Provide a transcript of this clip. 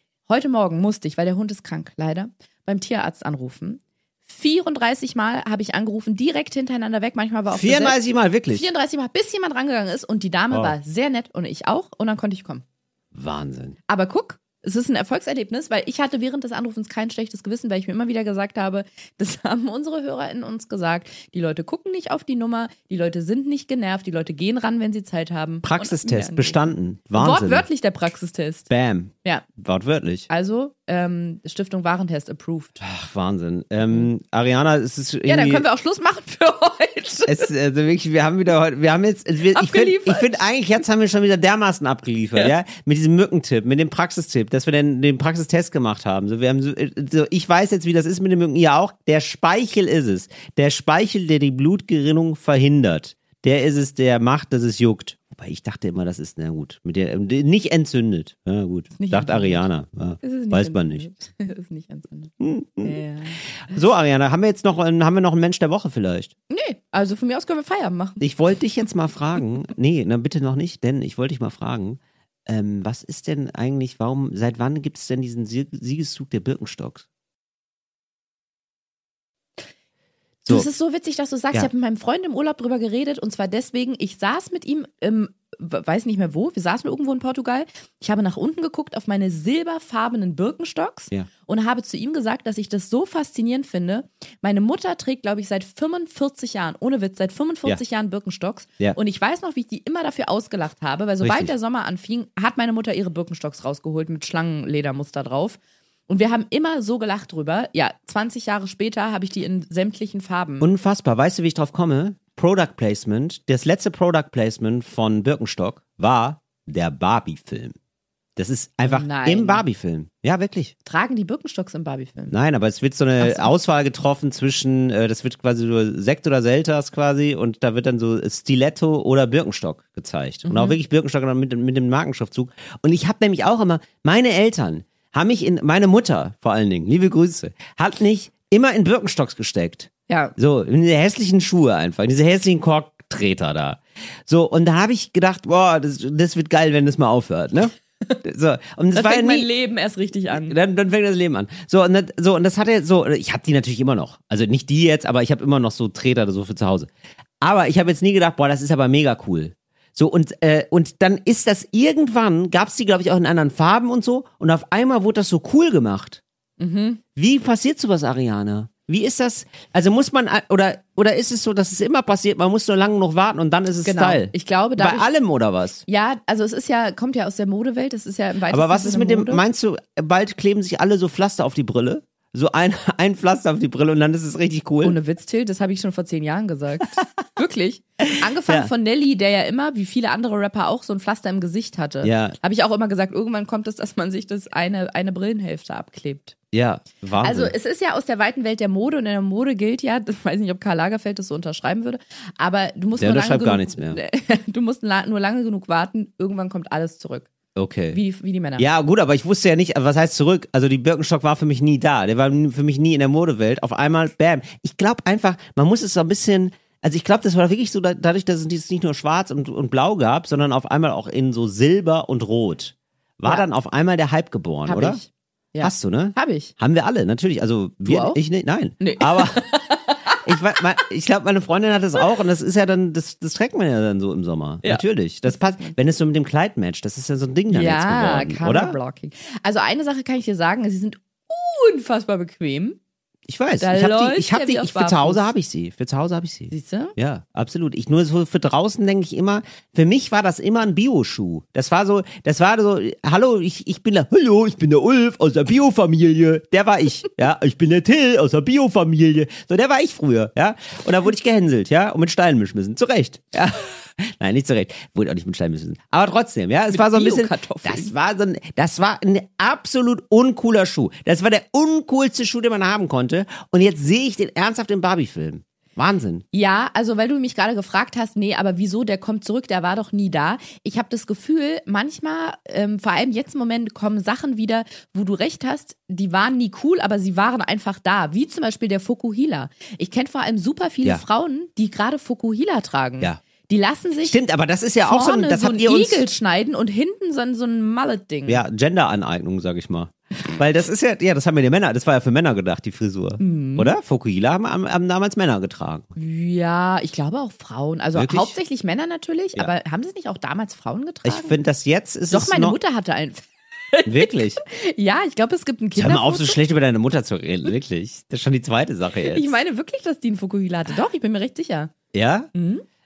Heute Morgen musste ich, weil der Hund ist krank, leider, beim Tierarzt anrufen. 34 Mal habe ich angerufen, direkt hintereinander weg, manchmal war auch 34 Mal, wirklich. 34 Mal, bis jemand rangegangen ist und die Dame Wow. war sehr nett und ich auch und dann konnte ich kommen. Wahnsinn. Aber guck, es ist ein Erfolgserlebnis, weil ich hatte während des Anrufens kein schlechtes Gewissen, weil ich mir immer wieder gesagt habe, das haben unsere Hörer in uns gesagt. Die Leute gucken nicht auf die Nummer, die Leute sind nicht genervt, die Leute gehen ran, wenn sie Zeit haben. und Praxistest, anrufen. bestanden. Wahnsinn. Wortwörtlich der Praxistest. Bam. Ja, Wortwörtlich. also ähm, Stiftung Warentest approved. Ach, Wahnsinn. Ähm, Ariana, es ist irgendwie. Ja, dann können wir auch Schluss machen für heute. es, also wirklich, wir haben wieder heute, wir haben jetzt, also wir, ich finde Abgeliefert. ich find eigentlich, jetzt haben wir schon wieder dermaßen abgeliefert, ja. Mit diesem Mückentipp, mit dem Praxistipp, dass wir den, den Praxistest gemacht haben. So, wir haben so, äh, so, ich weiß jetzt, wie das ist mit den Mücken. Ja, auch der Speichel ist es. Der Speichel, der die Blutgerinnung verhindert. Der ist es, der macht, dass es juckt. Wobei ich dachte immer, das ist, na gut, mit der, ähm, die- nicht entzündet. Ja, gut. nicht Dacht entzündet. Ariana. Ja, Es ist nicht weiß man nicht. Hm, entzündet. Es ist nicht entzündet. ja, ja. So, Ariana, haben wir jetzt noch, einen- haben wir noch einen Mensch der Woche vielleicht? Nee, also von mir aus können wir Feierabend machen. Ich wollte dich jetzt mal fragen, nee, na bitte noch nicht, denn ich wollte dich mal fragen, ähm, was ist denn eigentlich, warum, seit wann gibt es denn diesen Sie- Siegeszug der Birkenstocks? Du, So, es ist so witzig, dass du sagst, Ja. ich habe mit meinem Freund im Urlaub drüber geredet und zwar deswegen, ich saß mit ihm im, we- weiß nicht mehr wo, wir saßen irgendwo in Portugal. Ich habe nach unten geguckt auf meine silberfarbenen Birkenstocks Ja. und habe zu ihm gesagt, dass ich das so faszinierend finde. Meine Mutter trägt, glaube ich, seit 45 Jahren, ohne Witz, seit 45 Jahren Birkenstocks. Ja. Und ich weiß noch, wie ich die immer dafür ausgelacht habe, weil sobald Richtig. der Sommer anfing, hat meine Mutter ihre Birkenstocks rausgeholt mit Schlangenledermuster drauf. Und wir haben immer so gelacht drüber. Ja, 20 Jahre später habe ich die in sämtlichen Farben. unfassbar, weißt du, wie ich drauf komme? Product Placement, das letzte Product Placement von Birkenstock war der Barbie-Film. Das ist einfach Nein. im Barbie-Film. Ja, wirklich. tragen die Birkenstocks im Barbie-Film. Nein, aber es wird so eine Ach so. Auswahl getroffen zwischen, äh, das wird quasi so Sekt oder Selters quasi und da wird dann so Stiletto oder Birkenstock gezeigt. Und auch Mhm. wirklich Birkenstock dann mit, mit dem Markenschriftzug. Und ich habe nämlich auch immer, meine Eltern haben mich in, meine Mutter vor allen Dingen, liebe Grüße, hat mich immer in Birkenstocks gesteckt. Ja. So, in diese hässlichen Schuhe einfach, in diese hässlichen Korktreter da. So, und da habe ich gedacht, boah, das, das wird geil, wenn das mal aufhört, ne? So, und das Das war ja fängt nie, mein Leben erst richtig an. dann, dann fängt das Leben an. So, und das, so, und das hat er so, ich habe die natürlich immer noch. Also nicht die jetzt, aber ich habe immer noch so Treter oder so für zu Hause. Aber ich habe jetzt nie gedacht, boah, das ist aber mega cool. So, und, äh, und dann ist das irgendwann, gab es die, glaube ich, auch in anderen Farben und so, und auf einmal wurde das so cool gemacht. Mhm. Wie passiert sowas, Ariane? Wie ist das? Also muss man, oder, oder ist es so, dass es immer passiert, man muss nur lange noch warten und dann ist es Genau. Style? Ich glaube, Bei dadurch, allem oder was? ja, also es ist ja, kommt ja aus der Modewelt, es ist ja im weitesten Aber was Sinne ist mit dem, Mode. meinst du, bald kleben sich alle so Pflaster auf die Brille? So ein, ein Pflaster auf die Brille und dann ist es richtig cool. Ohne Witz, Till, das habe ich schon vor zehn Jahren gesagt. Wirklich. Angefangen Ja. von Nelly, der ja immer, wie viele andere Rapper auch, so ein Pflaster im Gesicht hatte. Ja. Habe ich auch immer gesagt, irgendwann kommt es, dass man sich das eine, eine Brillenhälfte abklebt. ja, Wahnsinn. Also es ist ja aus der weiten Welt der Mode und in der Mode gilt ja, ich weiß nicht, ob Karl Lagerfeld das so unterschreiben würde, aber du musst Der nur lange unterschreibt genug, gar nichts mehr. Du musst la- nur lange genug warten, irgendwann kommt alles zurück. okay. Wie die, wie die Männer. Ja, gut, aber ich wusste ja nicht, was heißt zurück? Also die Birkenstock war für mich nie da. Der war n- für mich nie in der Modewelt. Auf einmal, bam. Ich glaube einfach, man muss es so ein bisschen. Also ich glaube, das war wirklich so, da- dadurch, dass es dieses nicht nur schwarz und, und blau gab, sondern auf einmal auch in so Silber und Rot. War Ja. dann auf einmal der Hype geboren, Hab oder? ich. Ja. Hast du, ne? Hab ich. Haben wir alle, natürlich. Also wir, auch? ich nicht, nein. Nee. Aber ich, wei- mein- ich glaube, meine Freundin hat das auch und das ist ja dann, das, das trägt man ja dann so im Sommer. Ja. Natürlich. Das passt, wenn es so mit dem Kleid matcht, das ist ja so ein Ding dann Ja, jetzt geworden, oder? Colorblocking. Also eine Sache kann ich dir sagen, sie sind unfassbar bequem. Ich weiß. Da ich habe läuft die, ich hab ja die, wie auf ich, für zu Hause Barfuß. habe ich sie. Für zu Hause habe ich sie. Siehst du? Ja, absolut. Ich nur so für draußen denke ich immer, für mich war das immer ein Bioschuh. Das war so, das war so, hallo, ich, ich bin der, hallo, ich bin der Ulf aus der Biofamilie. Der war ich, ja. Ich bin der Till aus der Biofamilie. So, der war ich früher, ja. Und da wurde ich gehänselt, ja, und mit Steinen beschmissen. Zu Recht, ja. Nein, nicht zu Recht. Wurde auch nicht mit Steinen beschmissen. Aber trotzdem, ja, es war so ein bisschen, Bio-Kartoffeln. das war so ein, das war ein absolut uncooler Schuh. Das war der uncoolste Schuh, den man haben konnte. Und jetzt sehe ich den ernsthaft im Barbie-Film. Wahnsinn. Ja, also weil du mich gerade gefragt hast, nee, aber wieso, der kommt zurück, der war doch nie da. Ich habe das Gefühl, manchmal, ähm, vor allem jetzt im Moment, kommen Sachen wieder, wo du recht hast, die waren nie cool, aber sie waren einfach da. Wie zum Beispiel der Fokuhila. Ich kenne vor allem super viele Ja. Frauen, die gerade Fokuhila tragen. Ja. Die lassen sich Stimmt, aber das ist ja auch so ein, vorne das so habt einen ihr uns, Igel schneiden und hinten so ein, so ein Mullet-Ding. ja, Genderaneignung, sag ich mal. Weil das ist ja, ja, das haben ja die Männer, das war ja für Männer gedacht, die Frisur. Oder? Fukuhila haben, haben, haben damals Männer getragen. Mhm. Ja, ich glaube auch Frauen. Also Wirklich? hauptsächlich Männer natürlich, aber haben sie es nicht auch damals Frauen Ich getragen? finde, das jetzt ist Doch, es meine noch, Mutter hatte einen. Wirklich. Ja, ich glaube, es gibt ein Hör mal auf, Kinderfoto. so schlecht über deine Mutter zu reden. Wirklich. Das ist schon die zweite Sache jetzt. Ich meine wirklich, dass die einen Fukuhila hatte. Doch, ich bin mir recht sicher. ja? Mhm.